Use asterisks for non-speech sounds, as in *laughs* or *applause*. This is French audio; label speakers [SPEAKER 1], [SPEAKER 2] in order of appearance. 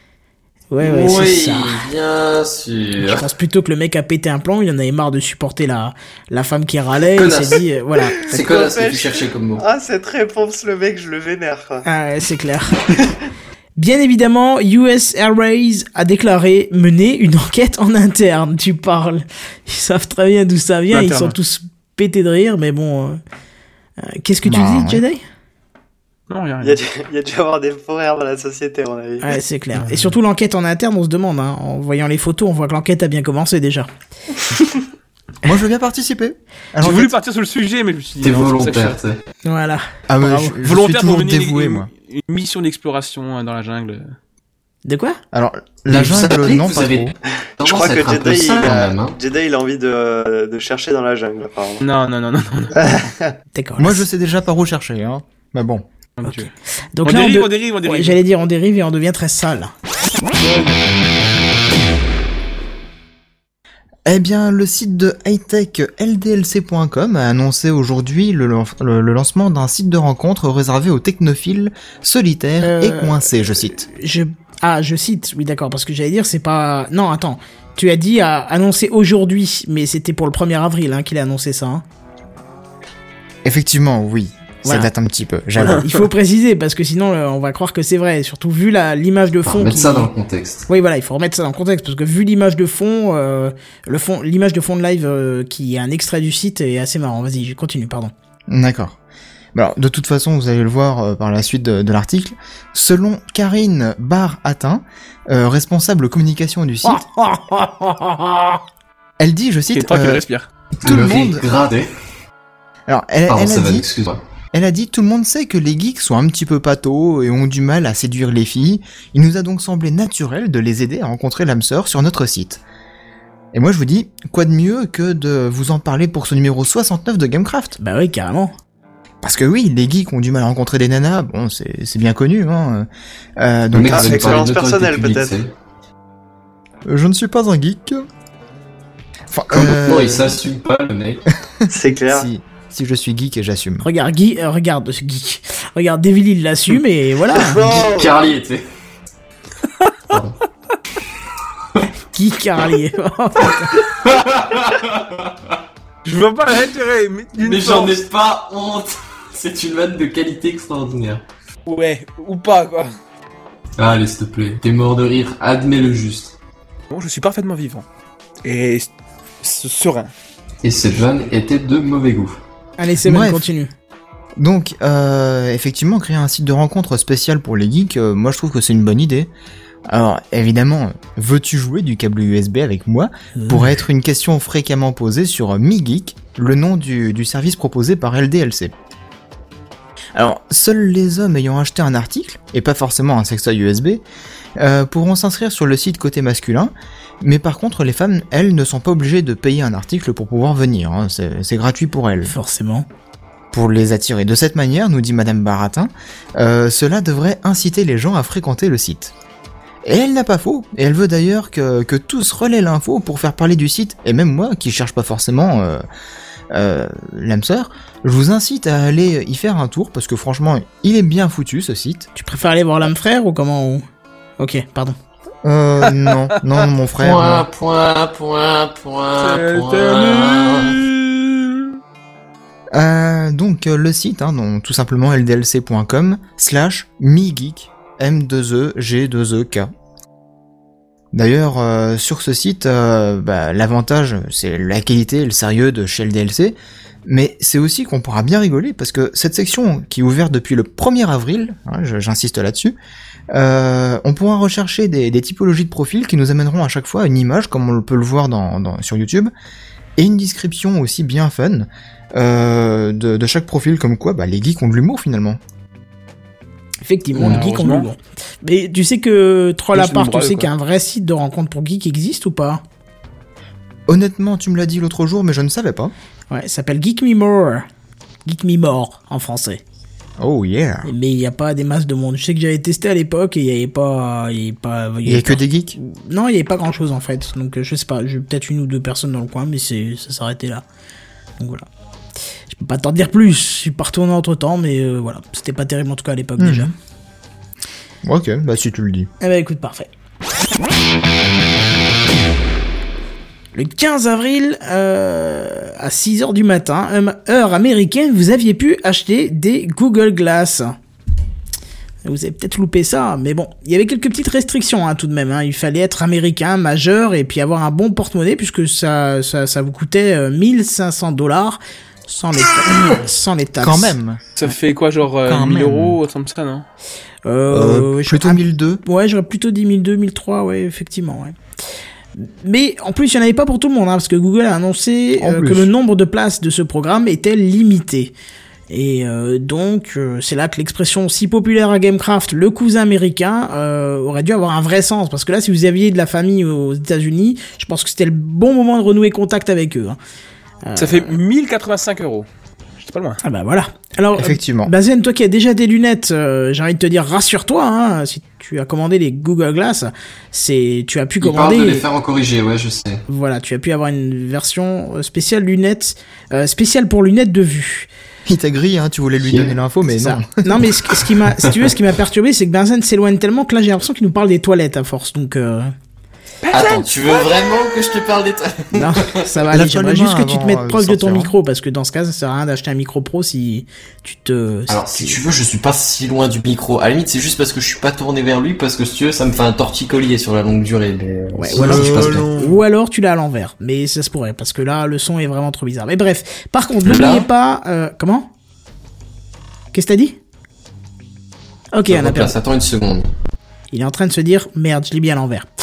[SPEAKER 1] Ouais ouais c'est ça.
[SPEAKER 2] bien
[SPEAKER 1] Je
[SPEAKER 2] sûr.
[SPEAKER 1] pense plutôt que le mec a pété un plan, il en avait marre de supporter la la femme qui râlait, il
[SPEAKER 2] Connasse.
[SPEAKER 1] s'est dit euh, voilà.
[SPEAKER 2] C'est quoi là ce que tu
[SPEAKER 3] N'empêche.
[SPEAKER 2] cherchais comme mot
[SPEAKER 3] Ah, cette réponse, le mec, je le vénère, quoi.
[SPEAKER 1] Ah ouais, c'est clair. *laughs* Bien évidemment, US Airways a déclaré mener une enquête en interne. Tu parles. Ils savent très bien d'où ça vient. Ils
[SPEAKER 4] Interne.
[SPEAKER 1] sont tous pétés de rire, mais bon. euh, euh, Qu'est-ce que tu
[SPEAKER 5] Bah,
[SPEAKER 1] dis, Jedi
[SPEAKER 4] Non, rien.
[SPEAKER 3] Il y a dû, il y a dû avoir des fourrères dans la société, à mon avis.
[SPEAKER 1] Ouais, c'est clair. Et surtout, l'enquête en interne, on se demande. hein. En voyant les photos, on voit que l'enquête a bien commencé déjà.
[SPEAKER 5] Moi, je veux bien participer.
[SPEAKER 4] J'ai
[SPEAKER 5] Alors,
[SPEAKER 4] voulu partir sur le sujet, mais je me suis dit.
[SPEAKER 2] T'es
[SPEAKER 4] non, c'est pour ça que je
[SPEAKER 2] volontaire,
[SPEAKER 4] suis-
[SPEAKER 2] t'sais.
[SPEAKER 1] Voilà.
[SPEAKER 5] ah, mais
[SPEAKER 1] bravo.
[SPEAKER 5] je, je suis
[SPEAKER 4] Volontaire pour
[SPEAKER 5] toujours
[SPEAKER 4] mener
[SPEAKER 5] dévoué,
[SPEAKER 4] une,
[SPEAKER 5] moi.
[SPEAKER 4] une mission d'exploration euh, dans la jungle.
[SPEAKER 1] De quoi
[SPEAKER 5] Alors, la
[SPEAKER 2] Mais vous
[SPEAKER 5] jungle,
[SPEAKER 2] savez
[SPEAKER 5] non,
[SPEAKER 2] que vous
[SPEAKER 5] pas
[SPEAKER 2] avez-
[SPEAKER 5] trop.
[SPEAKER 2] Tendance
[SPEAKER 3] Je crois
[SPEAKER 2] à
[SPEAKER 3] que
[SPEAKER 2] être un peu
[SPEAKER 3] Jedi, euh, il,
[SPEAKER 2] sale, quand
[SPEAKER 3] a-
[SPEAKER 2] même, hein.
[SPEAKER 3] Jedi, il a envie de, de chercher dans la jungle,
[SPEAKER 2] *laughs*
[SPEAKER 3] apparemment.
[SPEAKER 4] Non, non, non, non. non,
[SPEAKER 1] D'accord.
[SPEAKER 5] Moi, je sais déjà par où chercher, hein. Mais bon.
[SPEAKER 4] non, Dieu.
[SPEAKER 1] Donc
[SPEAKER 4] on,
[SPEAKER 1] là, on
[SPEAKER 4] dérive,
[SPEAKER 1] de-
[SPEAKER 4] on dérive, on dérive,
[SPEAKER 1] Ouais, J'allais dire, on dérive et on devient très sale.
[SPEAKER 5] Eh bien, le site de hightech ldlc.com a annoncé aujourd'hui le, lan- le- le lancement d'un site de rencontre réservé aux technophiles solitaires
[SPEAKER 1] Euh,
[SPEAKER 5] et coincés, je cite.
[SPEAKER 1] Je... Ah, je cite, oui, d'accord, parce que j'allais dire, c'est pas. Non, attends. Tu as dit à annoncer aujourd'hui, mais c'était pour le 1er avril hein, qu'il a annoncé ça. hein.
[SPEAKER 5] Effectivement, oui.
[SPEAKER 1] Voilà.
[SPEAKER 5] Ça date un petit peu, j'avoue.
[SPEAKER 1] *laughs* Il faut préciser, parce que sinon, euh, on va croire que c'est vrai. Surtout vu la- l'image de
[SPEAKER 2] Faut
[SPEAKER 1] fond.
[SPEAKER 2] Mettre
[SPEAKER 1] qui-
[SPEAKER 2] ça dans le contexte.
[SPEAKER 1] Oui, voilà, il faut remettre ça dans le contexte, parce que vu l'image de fond, euh, le fond, l'image de fond de live euh, qui est un extrait du site est assez marrant. Vas-y, je continue, pardon.
[SPEAKER 5] D'accord. Bah Alors, de toute façon, vous allez le voir euh, par la suite de, de l'article. Selon Karine Barr-Attin, euh, responsable communication du site,
[SPEAKER 1] Oh
[SPEAKER 2] *laughs*
[SPEAKER 1] Bah
[SPEAKER 5] elle dit, je
[SPEAKER 4] Qui est
[SPEAKER 5] cite,
[SPEAKER 4] toi qui
[SPEAKER 5] euh,
[SPEAKER 4] respire.
[SPEAKER 5] tout le
[SPEAKER 2] riz
[SPEAKER 5] monde...
[SPEAKER 2] gradé.
[SPEAKER 5] Alors, elle,
[SPEAKER 2] Pardon,
[SPEAKER 5] elle a
[SPEAKER 2] ça va,
[SPEAKER 5] dit...
[SPEAKER 2] excuse-moi.
[SPEAKER 5] Elle a dit tout le monde sait que les geeks sont un petit peu patos et ont du mal à séduire les filles. Il nous a donc semblé naturel de les aider à rencontrer l'âme sœur sur notre site. Et moi je vous dis, quoi de mieux que de vous en parler pour ce numéro 69 de Gamecraft
[SPEAKER 1] Bah oui, carrément.
[SPEAKER 5] Parce que oui, les geeks ont du mal à rencontrer des nanas, bon c'est c'est bien connu. Hein. Euh,
[SPEAKER 2] Le
[SPEAKER 5] donc,
[SPEAKER 2] mec,
[SPEAKER 3] ah,
[SPEAKER 2] il veut parler
[SPEAKER 3] expérience
[SPEAKER 2] d'autorité
[SPEAKER 3] personnelle,
[SPEAKER 2] publique,
[SPEAKER 3] peut-être.
[SPEAKER 2] t'sais.
[SPEAKER 5] euh, je ne suis pas un geek. Enfin, euh,
[SPEAKER 2] Non, il s'assume pas, le mec.
[SPEAKER 3] C'est clair.
[SPEAKER 5] si, si je suis geek et j'assume.
[SPEAKER 1] Regarde, Guy, euh, regarde, ce geek. Regarde, Devil, il l'assume et voilà.
[SPEAKER 2] *laughs*
[SPEAKER 3] Non
[SPEAKER 2] Carly, tu sais.
[SPEAKER 1] Guy Carlier. *laughs*
[SPEAKER 4] Je vois pas l'intérêt, mais d'une
[SPEAKER 2] Mais j'en ai
[SPEAKER 4] force.
[SPEAKER 2] pas honte. C'est une vanne de qualité extraordinaire. Ah,
[SPEAKER 4] Ouais, ou pas, quoi.
[SPEAKER 2] Allez, s'il te plaît. T'es mort de rire, admets le juste.
[SPEAKER 4] Bon, je suis parfaitement vivant. Et s- s- serein.
[SPEAKER 2] Et cette vanne était de mauvais goût.
[SPEAKER 1] Allez, c'est bon,
[SPEAKER 5] Bref.
[SPEAKER 1] continue.
[SPEAKER 5] Donc, euh, effectivement, créer un site de rencontre spécial pour les geeks, euh, moi je trouve que c'est une bonne idée. Alors, évidemment, veux-tu jouer du câble USB avec moi
[SPEAKER 1] Euh,
[SPEAKER 5] pourrait être une question fréquemment posée sur MiGeek, le nom du, du service proposé par LDLC. Alors, seuls les hommes ayant acheté un article, et pas forcément un sextoy USB, euh, pourront s'inscrire sur le site côté masculin, mais par contre, les femmes, elles, ne sont pas obligées de payer un article pour pouvoir venir, hein, c'est c'est gratuit pour elles
[SPEAKER 1] Forcément.
[SPEAKER 5] pour les attirer. De cette manière, nous dit Madame Baratin, euh, cela devrait inciter les gens à fréquenter le site. Et elle n'a pas faux, et elle veut d'ailleurs que, que tous relaient l'info pour faire parler du site, et même moi, qui cherche pas forcément euh, euh, l'âme sœur, je vous incite à aller y faire un tour, parce que franchement, il est bien foutu ce site.
[SPEAKER 1] Tu préfères aller voir l'âme frère ou comment on- Ok, pardon.
[SPEAKER 5] Euh, non, non, mon frère,
[SPEAKER 1] hein.
[SPEAKER 5] non.
[SPEAKER 2] point, point, point,
[SPEAKER 5] Euh, donc euh, le site, hein, donc, tout simplement ldlc.com slash migeek E m2e-g2e-k. D'ailleurs, euh, sur ce site, euh, bah, l'avantage, c'est la qualité et le sérieux de chez LDLC, mais c'est aussi qu'on pourra bien rigoler parce que cette section qui est ouverte depuis le 1er avril, hein, je- j'insiste là-dessus, euh, on pourra rechercher des, des typologies de profils qui nous amèneront à chaque fois une image, comme on peut le voir dans, dans- sur YouTube, et une description aussi bien fun euh, de, de chaque profil, comme quoi bah, les geeks ont de l'humour finalement.
[SPEAKER 1] Effectivement, les geeks ont de
[SPEAKER 4] Malheureusement.
[SPEAKER 1] l'humour. Mais tu sais que Troll
[SPEAKER 4] Plus
[SPEAKER 1] à part, tu
[SPEAKER 4] nombreux,
[SPEAKER 1] sais
[SPEAKER 4] quoi.
[SPEAKER 1] qu'un vrai site de rencontre pour geeks existe ou pas
[SPEAKER 5] Honnêtement, tu me l'as dit l'autre jour, mais je ne savais pas.
[SPEAKER 1] Ouais, ça s'appelle Geek Me More. Geek Me More en français.
[SPEAKER 5] Oh yeah.
[SPEAKER 1] Mais il n'y a pas des masses de monde. Je sais que j'avais testé à l'époque et il n'y avait pas. Il n'y avait pas.
[SPEAKER 5] Il y a que des geeks.
[SPEAKER 1] Non, il n'y avait pas grand chose en fait. Donc euh, je sais pas, j'ai peut-être une ou deux personnes dans le coin, mais c'est, ça s'arrêtait là. Donc voilà. Je peux pas t'en dire plus, je suis pas retourné entre temps, mais euh, voilà, c'était pas terrible en tout cas à l'époque
[SPEAKER 5] Mhm.
[SPEAKER 1] déjà.
[SPEAKER 5] Ok, bah si tu le dis.
[SPEAKER 1] Eh ben écoute, parfait. Le 15 avril, euh, à 6h du matin, hum, heure américaine, vous aviez pu acheter des Google Glass. Vous avez peut-être loupé ça, mais bon, il y avait quelques petites restrictions hein, tout de même. hein. Il fallait être américain, majeur, et puis avoir un bon porte-monnaie, puisque ça, ça, ça vous coûtait euh, 1500 dollars sans les, *coughs* sans les taxes.
[SPEAKER 5] Quand même.
[SPEAKER 4] Ça fait quoi, genre euh,
[SPEAKER 5] Quand
[SPEAKER 4] 1000
[SPEAKER 5] même.
[SPEAKER 4] euros, comme ça, non
[SPEAKER 1] Euh,
[SPEAKER 5] Euh,
[SPEAKER 1] je-
[SPEAKER 5] plutôt 1002.
[SPEAKER 1] Ouais, j'aurais plutôt dit 1002, 1003, ouais, effectivement, ouais. Mais en plus, il n'y en avait pas pour tout le monde, hein, parce que Google a annoncé
[SPEAKER 5] En
[SPEAKER 1] euh,
[SPEAKER 5] plus.
[SPEAKER 1] que le nombre de places de ce programme était limité. Et euh, donc, euh, c'est là que l'expression si populaire à GameCraft, le cousin américain, euh, aurait dû avoir un vrai sens. Parce que là, si vous aviez de la famille aux États-Unis, je pense que c'était le bon moment de renouer contact avec eux. hein.
[SPEAKER 4] Ça fait 1085 euros. J'étais pas loin.
[SPEAKER 1] Ah bah voilà. Alors,
[SPEAKER 5] Effectivement.
[SPEAKER 1] euh, Bazen, toi qui as déjà des lunettes, euh, j'ai envie de te dire, rassure-toi, hein, si tu as commandé les Google Glass, c'est tu as pu
[SPEAKER 2] Il parle
[SPEAKER 1] commander.
[SPEAKER 2] de les faire en corriger, ouais, je sais.
[SPEAKER 1] Voilà, tu as pu avoir une version euh, spéciale lunettes, euh, spéciale pour lunettes de vue.
[SPEAKER 5] Il t'a grillé, hein, tu voulais lui donner l'info,
[SPEAKER 2] Oh,
[SPEAKER 5] mais
[SPEAKER 1] C'est
[SPEAKER 5] non.
[SPEAKER 1] ça. non, mais ce, qui- ce qui m'a, si tu veux, ce qui m'a perturbé, c'est que Benzen s'éloigne tellement que là, j'ai l'impression qu'il nous parle des toilettes à force. Donc,
[SPEAKER 2] *laughs*
[SPEAKER 1] euh,
[SPEAKER 2] Attends, tu veux vraiment que je te parle des trucs
[SPEAKER 1] non, ça va
[SPEAKER 5] Lave-toi
[SPEAKER 1] aller. J'aimerais
[SPEAKER 5] les
[SPEAKER 1] juste que
[SPEAKER 5] mains
[SPEAKER 1] tu te
[SPEAKER 5] avant,
[SPEAKER 1] mettes
[SPEAKER 5] euh,
[SPEAKER 1] proche de ton
[SPEAKER 5] sortir, hein.
[SPEAKER 1] micro, parce que dans ce cas, ça sert à rien d'acheter un micro pro si tu te.
[SPEAKER 2] Alors, si tu veux, je suis pas si loin du micro. À la limite, c'est juste parce que je suis pas tourné vers lui, parce que si tu veux, ça me fait un torticollier sur la longue durée. Mais... euh,
[SPEAKER 1] Ouais,
[SPEAKER 2] sinon,
[SPEAKER 1] ou alors,
[SPEAKER 2] je passe bien.
[SPEAKER 1] Ou alors tu l'as à l'envers, mais ça se pourrait parce que là le son est vraiment trop bizarre. Mais bref, par contre,
[SPEAKER 2] Là
[SPEAKER 1] n'oubliez pas euh, comment Qu'est-ce que t'as dit Ok,
[SPEAKER 2] Hop
[SPEAKER 1] on
[SPEAKER 2] là,
[SPEAKER 1] a perdu.
[SPEAKER 2] Attends une seconde.
[SPEAKER 1] Il est en train de se dire merde, je l'ai mis à l'envers.